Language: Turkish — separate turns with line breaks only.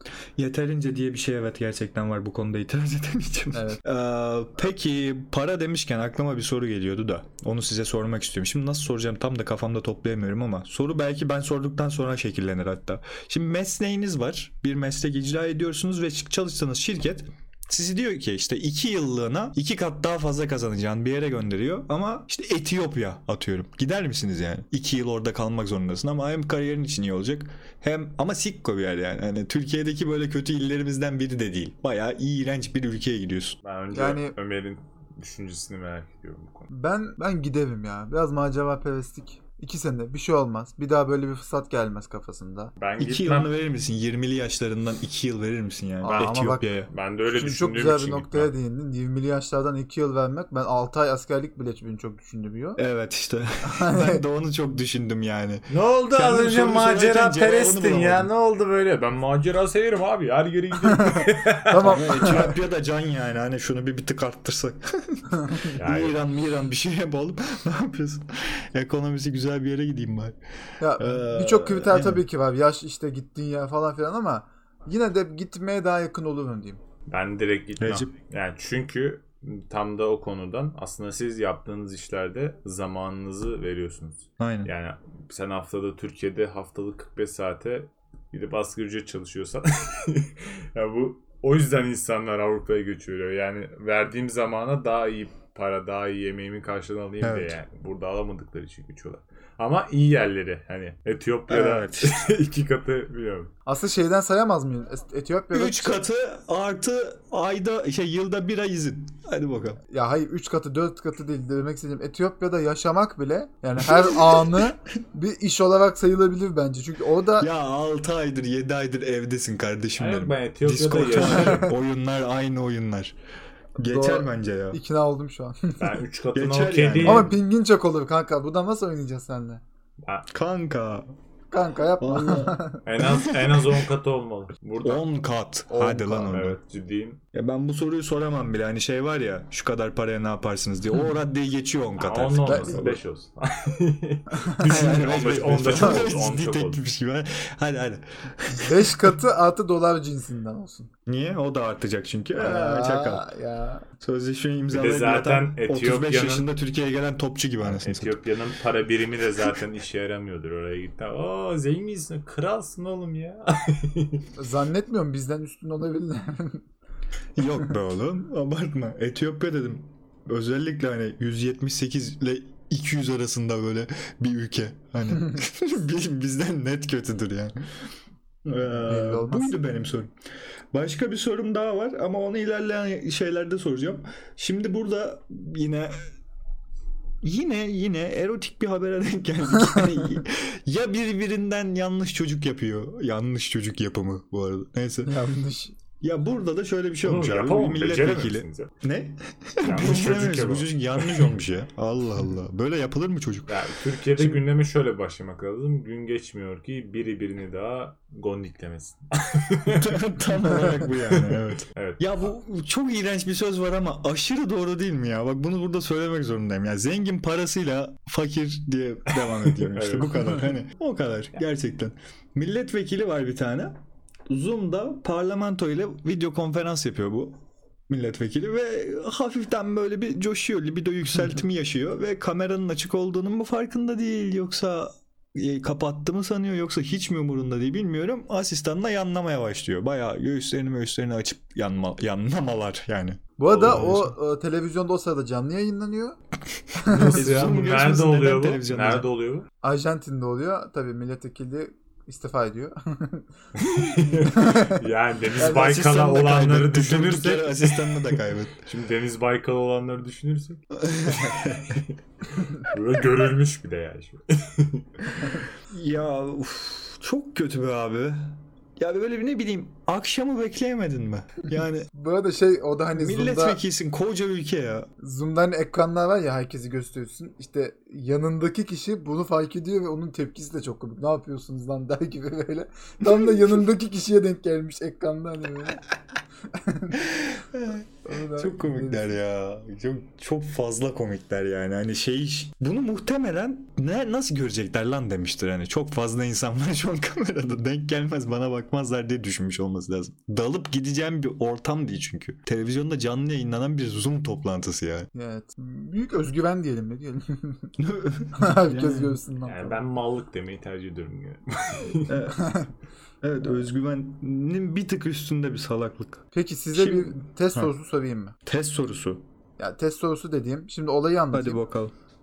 Yeterince diye bir şey evet gerçekten var bu konuda itiraz edemeyeceğim.
Evet.
Ee, peki para demişken aklıma bir soru geliyordu da onu size sormak istiyorum. Şimdi nasıl soracağım tam da kafamda toplayamıyorum ama soru belki ben sorduktan sonra şekillenir hatta. Şimdi mesleğiniz var bir meslek icra ediyorsunuz ve çalıştığınız şirket sizi diyor ki işte 2 yıllığına 2 kat daha fazla kazanacağın bir yere gönderiyor ama işte Etiyopya atıyorum. Gider misiniz yani? 2 yıl orada kalmak zorundasın ama hem kariyerin için iyi olacak hem ama sikko bir yer yani. Hani Türkiye'deki böyle kötü illerimizden biri de değil. Bayağı iğrenç bir ülkeye gidiyorsun.
Ben önce
Yani-
Ömer'in düşüncesini merak ediyorum bu konuda.
Ben ben giderim ya. Biraz macera perestlik. İki sene bir şey olmaz. Bir daha böyle bir fırsat gelmez kafasında.
Ben
2
gitmem.
yılını verir misin? 20'li yaşlarından 2 yıl verir misin yani
Aa, ama bak-
Etiyopya'ya?
Ben de öyle
Şimdi
düşündüğüm
çok güzel
için
bir
gitmem.
noktaya değindin. 20'li yaşlardan 2 yıl vermek. Ben 6 ay askerlik bile beni çok düşündürüyor.
Evet işte. ben de onu çok düşündüm yani.
Ne oldu
Kendim
az önce
soru
macera
sorarken cevabını
perestin ya
bulamadım.
ne oldu böyle? Ben macera severim abi her yere gidiyorum.
tamam.
Ama Etiyopya'da can yani. Hani şunu bir, bir tık arttırsak.
yani,
İran, İran bir şey yap oğlum. ne yapıyorsun? Ekonomisi güzel güzel bir yere gideyim bari.
Ya
Ee,
birçok kriter
yani.
tabii ki var. Yaş işte gittiğin yer falan filan ama yine de gitmeye daha yakın olurun diyeyim.
Ben direkt gitmem.
Recep.
Yani çünkü tam da o konudan aslında siz yaptığınız işlerde zamanınızı veriyorsunuz.
Aynen.
Yani sen haftada Türkiye'de haftalık 45 saate gidip asgari ücret çalışıyorsan ya bu o yüzden insanlar Avrupa'ya göçüyor. Yani verdiğim zamana daha iyi para, daha iyi yemeğimi karşılığını alayım
Evet.
diye yani. Burada alamadıkları için göçüyorlar. Ama iyi yerleri hani Etiyopya'da
Evet.
iki katı biliyorum.
Aslında şeyden sayamaz mıyız? Es- Etiyopya'da
3 katı artı ayda şey yılda bir ay izin. Hadi bakalım.
ya hayır 3 katı 4 katı değil demek istediğim Etiyopya'da yaşamak bile yani her anı bir iş olarak sayılabilir bence. Çünkü orada
Ya 6 aydır 7 aydır evdesin kardeşim
Hayır,
benim.
ben Etiyopya'da
Discord
yaşıyorum.
oynar, oyunlar aynı oyunlar. Geçer
Doğru.
bence ya.
ikna oldum şu an.
Ben üç katına
Geçer
okey
yani.
değilim.
Ama pingin çok olur kanka. Buradan nasıl oynayacağız seninle?
Kanka.
Kanka yapma.
Vallahi
En az en az 10 katı olmalı. Burada
10 kat.
On
Hadi
kat,
lan onu.
evet ciddiyim.
Ya ben bu soruyu soramam bile. Hani şey var ya şu kadar paraya ne yaparsınız diye. O raddeyi geçiyor 10 kat
10
artık.
olmasın
Ben-
5 olsun. Düşünün 15
Beş, beş,
10 da
beş.
çok oldu. 10 çok
Ciddi
oldu.
teklifmiş gibi. Hadi hadi.
5 katı artı dolar cinsinden olsun.
Niye? O da artacak çünkü. Ee, çakal.
Aa, ya.
Sözleşmeyi
Bir de
imzalayıp
zaten
zaten 35
Etiyopya'nın-
yaşında Türkiye'ye gelen topçu gibi anasını satayım.
Etiyopya'nın para birimi de zaten işe yaramıyordur oraya gitti. Aa zenginsin, kralsın oğlum ya.
Zannetmiyorum bizden üstün olabilir.
Yok be oğlum abartma. Etiyopya dedim. Özellikle hani 178 ile 200 arasında böyle bir ülke. Hani bi- bizden net kötüdür yani. Ee,
olmaz.
buydu benim sorum. Başka bir sorum daha var ama onu ilerleyen şeylerde soracağım. Şimdi burada yine yine yine erotik bir habere denk geldik. Yani ya birbirinden yanlış çocuk yapıyor. Yanlış çocuk yapımı bu arada. Neyse.
Yanlış.
Ya burada da şöyle bir şey
Bunu
olmuş abi.
yapamam,
Bir milletvekili.
beceremezsiniz ya.
Ne?
Yanlış çocuk
Beceremez. Bu
yapamam.
çocuk yanlış olmuş ya. Allah Allah. Böyle yapılır mı çocuk?
Yani Türkiye'de
Şimdi-
gündeme şöyle başlamak lazım. Gün geçmiyor ki biri birini daha gondiklemesin.
Tam olarak bu yani evet.
Evet.
Ya bu çok iğrenç bir söz var ama aşırı doğru değil mi ya? Bak bunu burada söylemek zorundayım. Ya zengin parasıyla fakir diye devam ediyorum işte
Evet.
bu kadar. Hani o kadar gerçekten. Milletvekili var bir tane. Zoom'da parlamento ile video konferans yapıyor bu milletvekili ve hafiften böyle bir coşuyor, libido yükseltimi yaşıyor ve kameranın açık olduğunun mu farkında değil yoksa e, kapattı mı sanıyor yoksa hiç mi umurunda değil bilmiyorum. Asistanla yanlamaya başlıyor. Bayağı göğüslerini göğüslerini açıp yanma, yanlamalar yani.
Bu arada
Olmaz.
o e, televizyonda o sırada canlı yayınlanıyor.
Nasıl
Zoom
ya? Nerede
görüşmesi neden
oluyor bu?
televizyonda?
Nerede oluyor bu?
Arjantin'de oluyor. Tabii milletvekili istifa ediyor.
Yani Deniz
Yani
Baykal'a
Asistanı da
olanları
kaybetti. Durduk
düşünürsek
yere asistanını da kaybetti.
Şimdi Deniz Baykal olanları düşünürsek. Böyle görülmüş bir de yani. şimdi.
Ya uf, çok kötü be abi. Ya böyle bir ne bileyim akşamı bekleyemedin mi? Yani
Bu arada şey o da hani Zoom'da,
milletvekilsin koca ülke ya.
Zoom'da hani ekranlar var ya herkesi gösteriyorsun. İşte yanındaki kişi bunu fark ediyor ve onun tepkisi de çok komik. Ne yapıyorsunuz lan der gibi böyle. Tam da yanındaki kişiye denk gelmiş ekranda hani böyle.
Ee,
Onu da-
Çok komikler ya. Çok, çok fazla komikler yani. Hani şey bunu muhtemelen ne nasıl görecekler lan demiştir hani. Çok fazla insan var şu an kamerada denk gelmez bana bakmazlar diye düşünmüş olması lazım. Dalıp gideceğim bir ortam değil çünkü. Televizyonda canlı yayınlanan bir Zoom toplantısı yani.
Evet. Büyük özgüven diyelim ne diyelim. Herkes
Yani-
görsün lan.
Yani ben mallık demeyi tercih ediyorum. Yani.
evet. evet özgüvenin bir tık üstünde bir salaklık.
Peki size
Kim-
bir test
Ha.
sorusu sorayım mı?
Test sorusu.
Ya test sorusu dediğim. Şimdi olayı anlatayım.
Hadi bakalım.